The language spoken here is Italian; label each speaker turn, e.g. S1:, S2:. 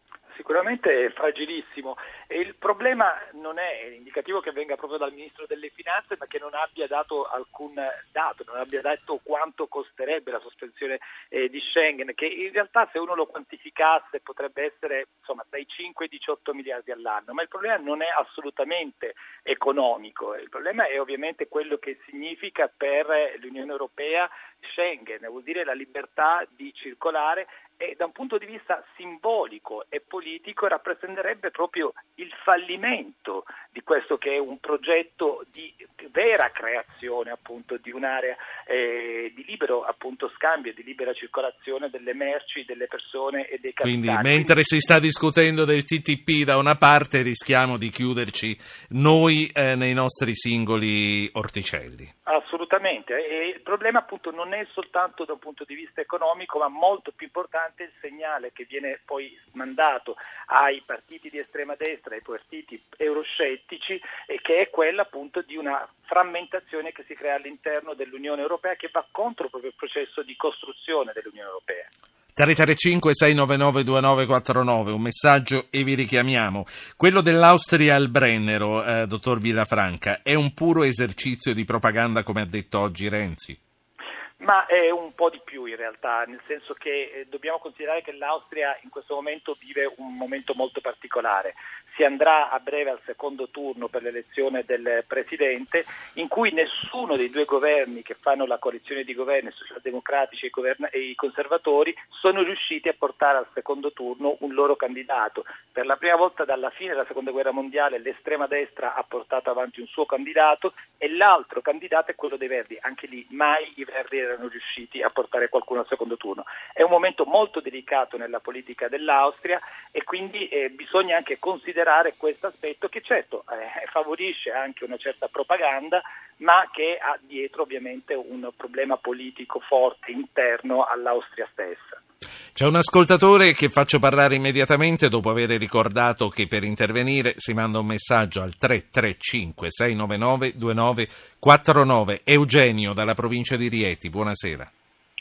S1: Sicuramente è fragilissimo. E il problema non è indicativo che venga proprio dal Ministro delle Finanze ma che non abbia dato alcun dato, non abbia detto quanto costerebbe la sospensione eh, di Schengen che in realtà se uno lo quantificasse potrebbe essere insomma, dai 5 ai 18 miliardi all'anno, ma il problema non è assolutamente economico, il problema è ovviamente quello che significa per l'Unione Europea Schengen, vuol dire la libertà di circolare e da un punto di vista simbolico e politico rappresenterebbe proprio il fallimento di questo che è un progetto di vera creazione appunto di un'area eh, di libero appunto scambio, di libera circolazione delle merci, delle persone e dei capitali.
S2: Quindi mentre si sta discutendo del TTP da una parte rischiamo di chiuderci noi eh, nei nostri singoli orticelli.
S1: Assolutamente, e il problema appunto non è soltanto da un punto di vista economico, ma molto più importante il segnale che viene poi mandato ai partiti di estrema destra, ai partiti euroscettici, e che è quella appunto di una frammentazione che si crea all'interno dell'Unione Europea che va contro proprio il processo di costruzione dell'Unione Europea.
S2: 335 699 2949, un messaggio e vi richiamiamo. Quello dell'Austria al Brennero, eh, dottor Villafranca, è un puro esercizio di propaganda come ha detto oggi Renzi?
S1: Ma è un po' di più in realtà, nel senso che eh, dobbiamo considerare che l'Austria in questo momento vive un momento molto particolare. Si andrà a breve al secondo turno per l'elezione del Presidente, in cui nessuno dei due governi che fanno la coalizione di governi, i socialdemocratici e i conservatori, sono riusciti a portare al secondo turno un loro candidato. Per la prima volta dalla fine della Seconda Guerra Mondiale l'estrema destra ha portato avanti un suo candidato e l'altro candidato è quello dei Verdi. Anche lì mai i Verdi erano riusciti a portare qualcuno al secondo turno. È un momento molto delicato nella politica dell'Austria e quindi eh, bisogna anche considerare questo aspetto che certo eh, favorisce anche una certa propaganda ma che ha dietro ovviamente un problema politico forte interno all'Austria stessa.
S2: C'è un ascoltatore che faccio parlare immediatamente dopo aver ricordato che per intervenire si manda un messaggio al 335 699 2949. Eugenio dalla provincia di Rieti, buonasera.